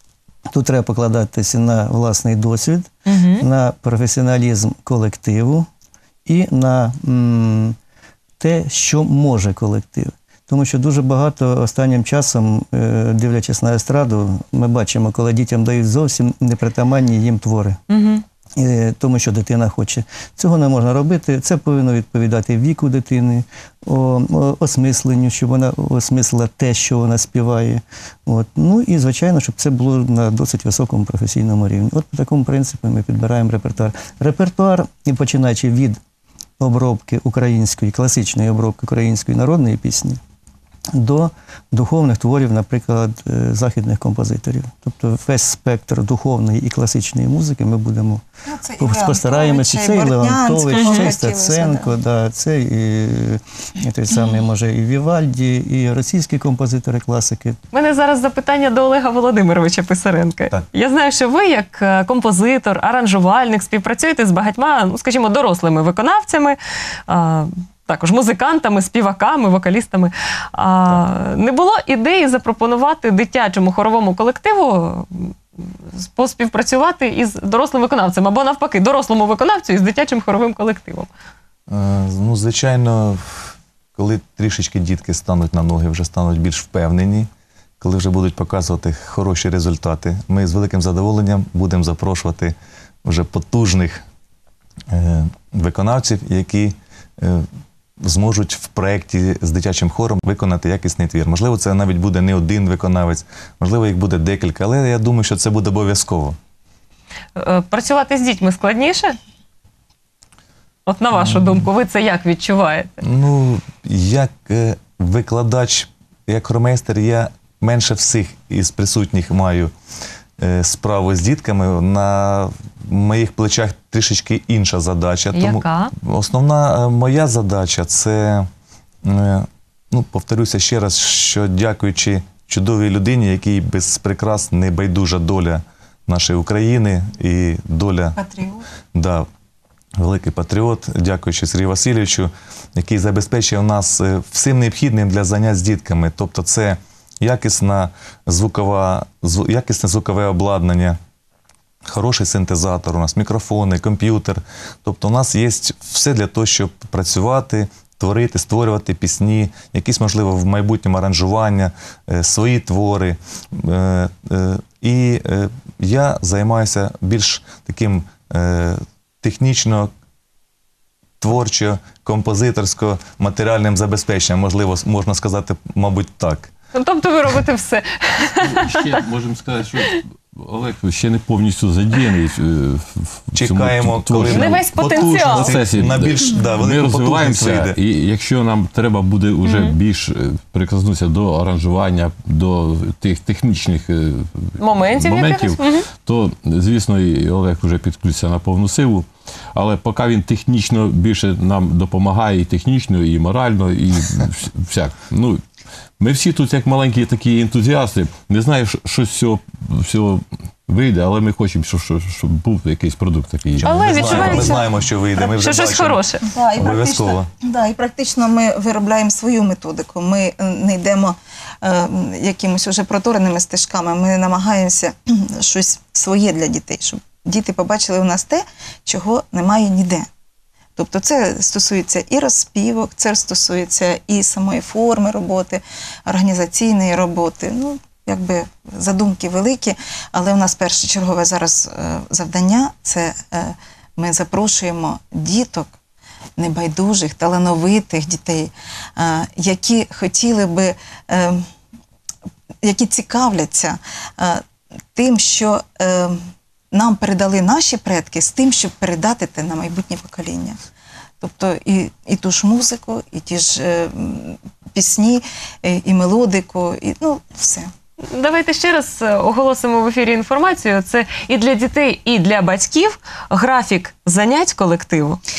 Тут треба покладатися на власний досвід, Угу. на професіоналізм колективу і на м, те, що може колектив. Тому що дуже багато останнім часом, е, дивлячись на естраду, ми бачимо, коли дітям дають зовсім непритаманні їм твори. Угу. Е, тому, що дитина хоче. Цього не можна робити. Це повинно відповідати віку дитини, осмисленню, щоб вона осмислила те, що вона співає. От. Ну і звичайно, щоб це було на досить високому професійному рівні. От по такому принципу ми підбираємо репертуар. Репертуар, і починаючи від обробки української, класичної обробки української народної пісні. До духовних творів, наприклад, е, західних композиторів. Тобто весь спектр духовної і класичної музики ми будемо Ну, це постараємося. Це і Леонтович, це і Стеценко, да. да, це і, і той самий, може, і Вівальді, і російські композитори, класики. У мене зараз запитання до Олега Володимировича Писаренка. Так. Я знаю, що ви, як е, композитор, аранжувальник, співпрацюєте з багатьма, ну скажімо, дорослими виконавцями. Також музикантами, співаками, вокалістами. А, не було ідеї запропонувати дитячому хоровому колективу поспівпрацювати із дорослим виконавцем, або навпаки, дорослому виконавцю із дитячим хоровим колективом. Е, Ну, звичайно, коли трішечки дітки стануть на ноги, вже стануть більш впевнені, коли вже будуть показувати хороші результати, ми з великим задоволенням будемо запрошувати вже потужних е, виконавців, які е, зможуть в проєкті з дитячим хором виконати якісний твір. Можливо, це навіть буде не один виконавець, можливо, їх буде декілька, але я думаю, що це буде обов'язково. Е, Працювати з дітьми складніше? От на вашу думку, ви це як відчуваєте? Ну, як е, викладач, як хромейстер, я менше всіх із присутніх маю е, справу з дітками. На моїх плечах трішечки інша задача. Яка? Основна е, моя задача це, е, ну, повторюся ще раз, що дякуючи чудовій людині, якій без прикрас не байдужа доля нашої України і доля Патріот. Да, великий патріот, дякуючи Сергію Васильовичу, який забезпечив нас всім необхідним для занять з дітками. Тобто, це якісна звукова, зву- якісне звукове обладнання, хороший синтезатор, у нас мікрофони, комп'ютер. Тобто, у нас є все для того, щоб працювати. Творити, створювати пісні, якісь, можливо, в майбутньому аранжування, е, свої твори. Е, е, і я займаюся більш таким технічно творчо, композиторсько матеріальним забезпеченням, можливо, можна сказати, мабуть, так. Ну, Тобто ви робите все. Ще можемо сказати, що Олег ще не повністю задіяний. е, в- в цьому Чекаємо, коли творчому Не весь потенціал. процесі. на більш да, Ми велику потужність розвиваємося, вийде. і якщо нам треба буде вже більш е, прикоснутися до аранжування, до тих технічних е, Моментів моментів якихось? Мгм. то, звісно, і Олег вже підключиться на повну силу. Але поки він технічно більше нам допомагає і технічно, і морально, і вс- всяк. Ну, ми всі тут, як маленькі такі ентузіасти, не знаю, що- з цього всього вийде, але ми хочемо, щоб, щоб, щоб був якийсь продукт такий. Але ми, знаємо, ми знаємо, що вийде. Ми вже Що щось бачимо. хороше. Да, і Обов'язково. да, і практично ми виробляємо свою методику. Ми е, не йдемо е, якимось уже протореними стежками. Ми намагаємося щось своє для дітей, щоб діти побачили у нас те, чого немає ніде. Тобто це стосується і розспівок, це стосується і самої форми роботи, організаційної роботи. Ну, якби задумки великі, але у нас першочергове зараз е, завдання це е, ми запрошуємо діток, небайдужих, талановитих дітей, е, які хотіли би, які цікавляться тим, що нам передали наші предки, з тим, щоб передати те на майбутнє покоління. Тобто і, і ту ж музику, і ті ж е, пісні, і, і мелодику, і ну все. Давайте ще раз е, оголосимо в ефірі інформацію. Це і для дітей, і для батьків графік занять колективу.